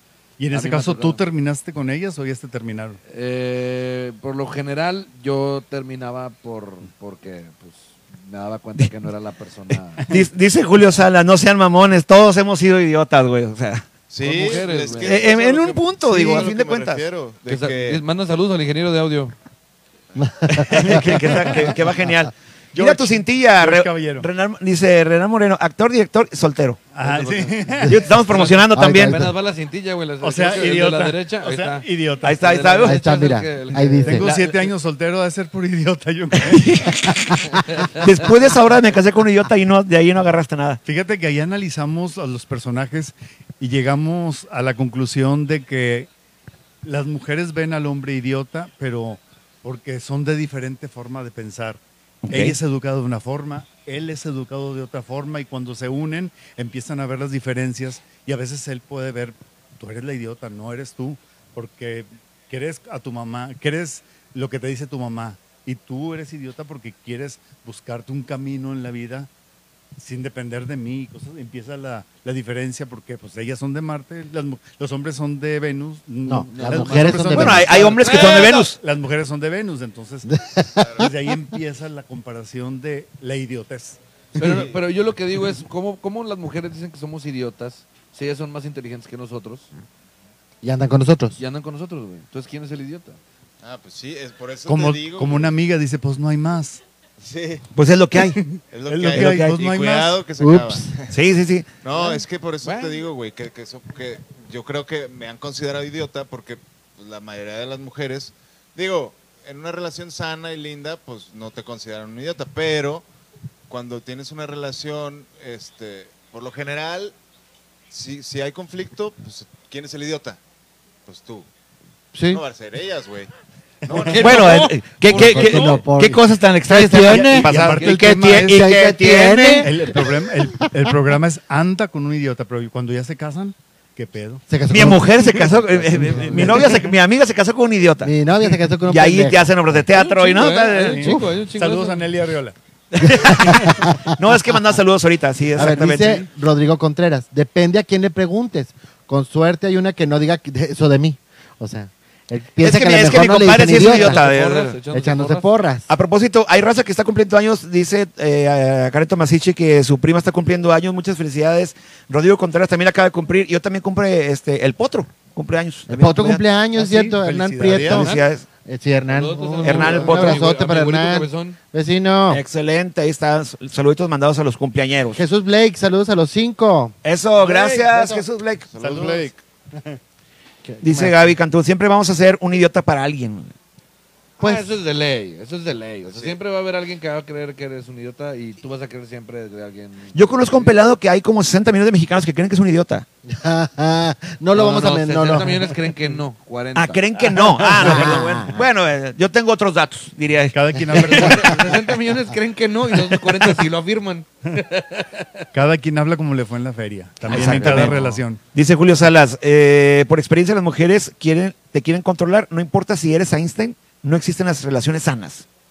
Y Ah, en A ese mí me ha caso, ¿tú tocado. terminaste con ellas o ya te terminaron? Eh, por lo general, yo terminaba por porque pues, me daba cuenta que no era la persona. Dice, dice Julio Sala, no sean mamones, todos hemos sido idiotas, güey. O sea, Sí, Con mujeres, es que güey. eso En- es en lo un punto, digo, es a lo fin que de me cuentas. refiero, de Que sa- que- Manda saludos al ingeniero de audio. que, que está- que- que va genial. Mira tu cintilla, George Re- Caballero. Renan- dice Renan Moreno, actor, director, soltero. Ah, sí. Yo- te Estamos promocionando Ay, también. Apenas va la cintilla, güey. la- O sea, el de idiota. la derecha, o ahí sea, está. idiota. Ahí está, ahí El de la está. derecha Ahí está, es el mira, que- el ahí que- dice. Tengo La- siete años soltero, de ser por idiota. Yo creo. Después de esa hora me casé con un idiota y no, de ahí no agarraste nada. Fíjate que ahí analizamos a los personajes y llegamos a la conclusión de que las mujeres ven al hombre idiota, pero porque son de diferente forma de pensar. Ok. Ella es educada de una forma, él es educado de otra forma y cuando se unen empiezan a ver las diferencias y a veces él puede ver, tú eres la idiota, no eres tú, porque crees a tu mamá, crees lo que te dice tu mamá y tú eres idiota porque quieres buscarte un camino en la vida sin depender de mí. y Cosas, empieza la, la diferencia porque pues ellas son de Marte, las mu- los hombres son de Venus. No, mm, las mujeres son de Bueno, hay, Venus. hay hombres que son de Venus. Las mujeres son de Venus, entonces desde ahí empieza la comparación de la idiotez. Pero, pero yo lo que digo es, ¿cómo, ¿cómo las mujeres dicen que somos idiotas si ellas son más inteligentes que nosotros Y andan con nosotros. y andan con nosotros, güey? Entonces, ¿quién es el idiota? Ah, pues sí, es por eso Como, te digo. como una amiga dice, pues no hay más. Sí, Pues es lo que hay. es lo Es que hay. pues, Y no hay más. cuidado que se acaba. Ups. Sí, sí, sí. No, es que por eso Bueno. te digo, güey, que, que eso, que yo creo que me han considerado idiota porque pues, la mayoría de las mujeres, digo, en una relación sana y linda, pues no te consideran un idiota, pero cuando tienes una relación, este, por lo general, si, si hay conflicto, pues ¿quién es el idiota? Pues tú. Sí. No van a ser ellas, güey. Bueno, eh, ¿qué, qué, ¿Por qué- qué no? Por- qué cosas tan extrañas te tiene? pasar? aparte el ¿Y qué tema tie- es- y ¿Qué qué tiene? tiene? El, el problema, el- el programa es anda con un idiota, pero cuando ya se casan, ¿qué pedo? Se casó Mi con un- mujer se casó, eh, eh, eh, mi novia, se- mi amiga se casó con un idiota. Mi novia se casó con un Y ahí pendejo. te hacen obras de teatro y no. Hay un chingo, ¿eh? Hay un chingo, hay un chingo de Saludos eso. a Nelly Arriola. No, es que mandan saludos ahorita, sí, A ver, exactamente. dice Rodrigo Contreras, depende a quién le preguntes. Con suerte hay una que no diga que- eso de mí. O sea, él piensa que que, mi- a lo es que mejor mi no le compadre dicen sí es un idiota, idiota, Echándose eh, porras, echándose porras. porras. A propósito, hay raza que está cumpliendo años, dice eh, a Careto Masichi que su prima está cumpliendo años, muchas felicidades. Rodrigo Contreras también acaba de cumplir, yo también cumple este, el Potro, cumple años. El también Potro cumple años. cumpleaños, Ah, sí, ¿cierto? Hernán felicidades. Prieto. Felicidades. Eh, Sí, Hernán. Saludos, Hernán, el saludos. potro. Un abrazote para A mi abuelito Hernán. cabezón. Vecino. Excelente, ahí están saluditos mandados a los cumpleañeros. Jesús Blake, saludos a los cinco. Eso, gracias Jesús Blake. Saludos, Blake. Dice Gaby Cantú, siempre vamos a ser un idiota para alguien. Pues, Ah, eso es de ley, eso es de ley. O sea, Sí. siempre va a haber alguien que va a creer que eres un idiota y tú vas a creer siempre de alguien. Yo conozco un pelado que hay como 60 millones de mexicanos que creen que es un idiota. no lo vamos a... men- No, 60 no. millones creen que no, 40. Ah, creen que no. Ah, no, perdón, bueno. Bueno, eh, yo tengo otros datos, diría. Cada quien habla, 60 millones creen que no y los otros 40 sí lo afirman. cada quien habla como le fue en la feria. También en cada Exactamente. relación. Dice Julio Salas, eh, por experiencia las mujeres quieren, te quieren controlar, no importa si eres Einstein, no existen las relaciones sanas.